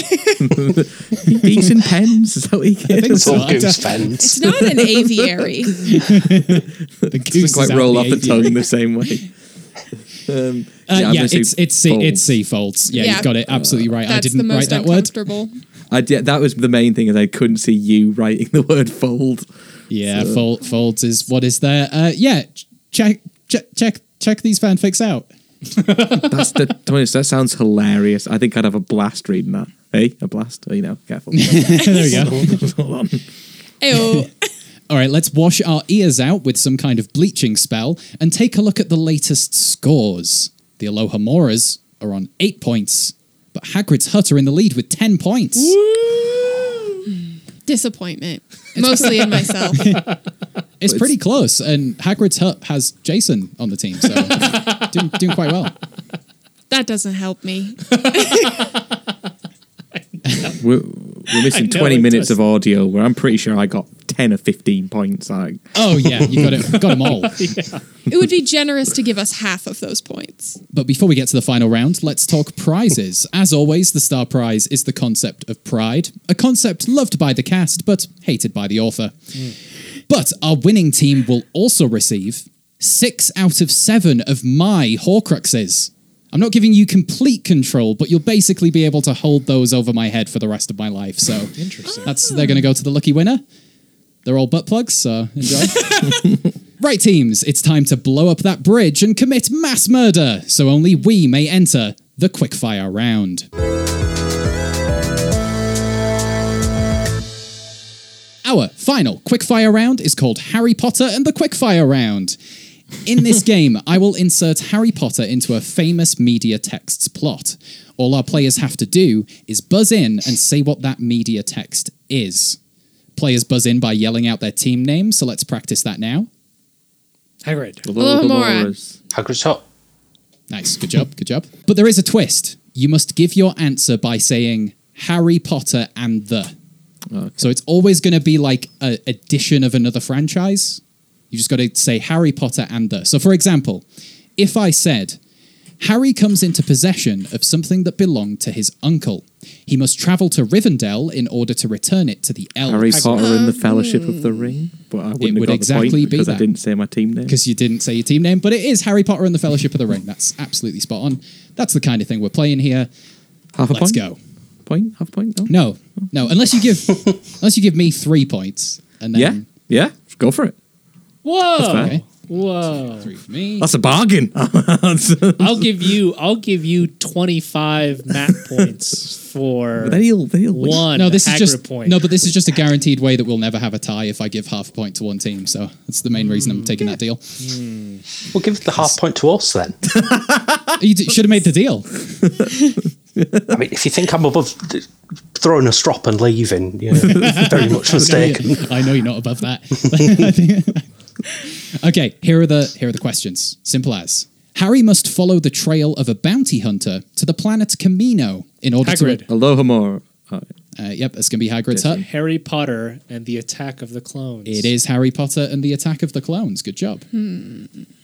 Decent pens. Is that what he gets? think so. I don't- It's not an aviary. The goose Doesn't is quite out roll the off the aviary. tongue the same way. Um, Uh, I'm yeah, gonna say it's it's C, it's folds. C folds. Yeah, Yeah. you've got it absolutely right. I That's the didn't write most that word. uncomfortable. I did, that was the main thing is I couldn't see you writing the word fold. Yeah, fold, folds is what is there. Uh, yeah, ch- check check check check these fanfics out. That's the, to be honest, that sounds hilarious. I think I'd have a blast reading that. Hey, a blast. Oh, you know, careful. there we go. Hold on. Ew. All right, let's wash our ears out with some kind of bleaching spell and take a look at the latest scores. The Aloha Moras are on eight points, but Hagrid's Hut are in the lead with 10 points. Disappointment, mostly in myself. It's pretty close, and Hagrid's Hut has Jason on the team, so doing, doing quite well. That doesn't help me. We're, we're missing I know 20 it minutes does. of audio where I'm pretty sure I got 10 or 15 points. Like, Oh, yeah, you got it. Got them all. It would be generous to give us half of those points. But before we get to the final round, let's talk prizes. As always, the star prize is the concept of pride, a concept loved by the cast but hated by the author. But our winning team will also receive six out of seven of my Horcruxes. I'm not giving you complete control, but you'll basically be able to hold those over my head for the rest of my life. So Interesting. That's they're going to go to the lucky winner. They're all butt plugs, so enjoy. right, teams, it's time to blow up that bridge and commit mass murder, so only we may enter the quickfire round. Our final quickfire round is called Harry Potter and the Quickfire Round. In this game, I will insert Harry Potter into a famous media text's plot. All our players have to do is buzz in and say what that media text is. Players buzz in by yelling out their team name, so let's practice that now. Hagrid. "Oh, Hagrid's Hut. Nice. Good job. Good job. But there is a twist. You must give your answer by saying Harry Potter and the. So it's always going to be like an addition of another franchise. You just got to say Harry Potter and the. So, for example, if I said, Harry comes into possession of something that belonged to his uncle. He must travel to Rivendell in order to return it to the elves. Harry Potter and the Fellowship of the Ring. But I wouldn't have would got exactly the point be because I that. didn't say my team name. because you didn't say your team name, but it is Harry Potter and the Fellowship of the Ring. That's absolutely spot on. That's the kind of thing we're playing here. Half a Let's point? go. Point? Half a point? Oh. No, no. Unless you give, unless you give me three points, and then Yeah, Um, yeah. Go for it. Whoa. Oh, That's fair. Okay. Whoa. Three for me. That's a bargain. but I'll give you. I'll give you twenty five map points for then he'll, then he'll win. one. no, this Hagrid is just point. no, but this is just a guaranteed way that we'll never have a tie if I give half a point to one team. So that's the main reason I'm taking that deal. Mm. We'll give the half point to us then. you d- should have made the deal. I mean, if you think I'm above th- throwing a strop and leaving, you're very much mistaken. I know you're not above that. okay, here are the here are the questions. Simple as. Harry must follow the trail of a bounty hunter to the planet Camino in order Hagrid. to Aloha Mor. Uh, yep, that's going to be Hagrid's hut. Harry Potter and the Attack of the Clones. It is Harry Potter and the Attack of the Clones. Good job.